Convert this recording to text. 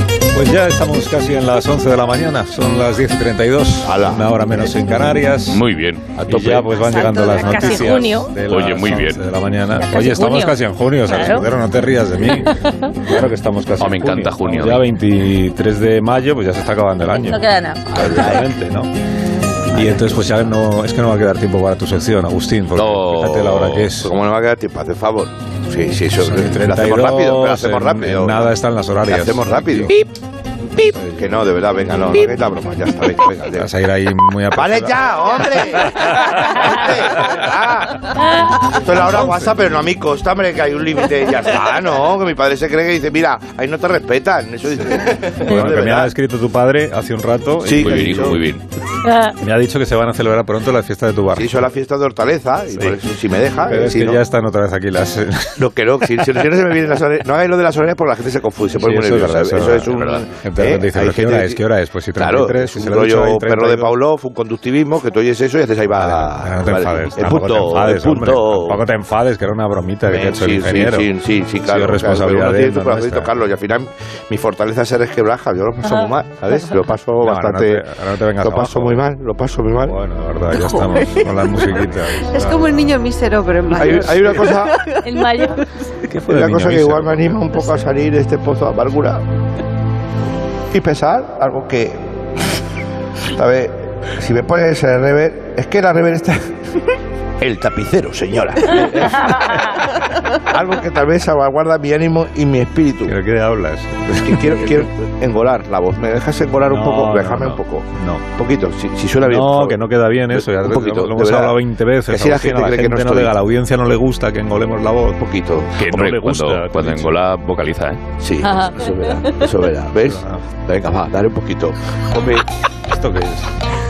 Pues ya estamos casi en las 11 de la mañana, son las 10 y 32, Ala. una hora menos en Canarias. Muy bien. a tope. Y ya pues van Santo, llegando las ya casi noticias. junio. de las Oye, muy 11 bien. De la mañana. Ya casi Oye, estamos junio. casi en junio, o sea, Claro. Escudero, no te rías de mí. Claro que estamos casi. Ah, me en encanta junio. Estamos Ya 23 de mayo, pues ya se está acabando el año. No queda nada. Prácticamente, ¿no? Y entonces pues ya no es que no va a quedar tiempo para tu sección, Agustín, porque No. fíjate la hora que es. ¿Cómo no va a quedar tiempo? Hace favor. Sí, sí, eso. lo 32, hacemos rápido, pero hacemos en- rápido. en nada están las Lo horarias. hacemos rápido. Que no, de verdad, venga, no, no hagáis la broma, ya está, venga, venga. ya. Vas a ir ahí muy a ¡Vale ya, hombre! ¡Hombre, de verdad! Esto es la hora WhatsApp, pero no a mi costa, hombre, que hay un límite. Ya está, ¿no? Que mi padre se cree que dice, mira, ahí no te respetan. Eso dice. Bueno, No, de que me ha verdad. escrito tu padre hace un rato. Sí, Muy bien, hijo, yo- muy bien. y Me ha dicho que se van a celebrar pronto la fiesta de tu barrio. Sí, son las fiestas de Hortaleza, y por eso si me deja, Pero eh, es si que no, ya están otra vez aquí las. Eso no, que no, si, si- si no se me vienen las orejas, no hagáis lo de las orejas porque la gente se confunde, se pone muy eso es nerviosa. verdad, Eso es eso es un... ¿eh? verdad. Entonces te dice, hay ¿pero qué gente hora que- es? ¿Qué hora es? Pues si Claro, 33, es si se un lo he dicho, hay rollo perro de 32. Pavlov, un conductivismo, que tú oyes eso y haces ahí va. Ah, no te vale. enfades, El tampoco punto, te enfades, el punto. hombre. Tampoco te enfades, que era una bromita que te ha hecho el sí, sí, ingeniero. sí, sí, sí, Ha claro. sido responsabilidad de él, claro, pero uno tiene su no corazón nuestra. y tocarlo, y al final mi fortaleza es que quebraja, yo lo paso muy mal, ¿sabes? Lo paso Bueno, bastante. no te- ahora no te vengas lo paso abajo. muy mal, lo paso muy mal. Bueno, la verdad, ya estamos con las musiquitas. Es como el niño mísero, pero en Hay, mayor. hay una cosa, El mayor. ¿Qué fue una del niño cosa que mísero? igual me anima un poco a salir de este pozo de amargura y pesar, algo que. A ver, si me pones el rever, es que la rever está. El tapicero, señora. algo que tal vez salvaguarda mi ánimo y mi espíritu. ¿Pero qué hablas? Que quiero, quiero engolar la voz. ¿Me dejas engolar un No, poco? no, Déjame no. un poco. No. Un poquito, si, si suena bien. por No, favor. que no queda bien eso. Ya Un lo- poquito, lo de hemos verdad. hablado 20 veces. Que así la Agustín, gente a cree que no gente no estoy. le- a la audiencia no le gusta que engolemos la voz. Un poquito. Que Hombre, hombre, le gusta, cuando, te cuando he dicho. Angola vocaliza, ¿eh? Sí, Ajá. eso es verdad. Eso es verdad. ¿Ves? Venga, va, dale un poquito. Hombre, ¿Esto qué es?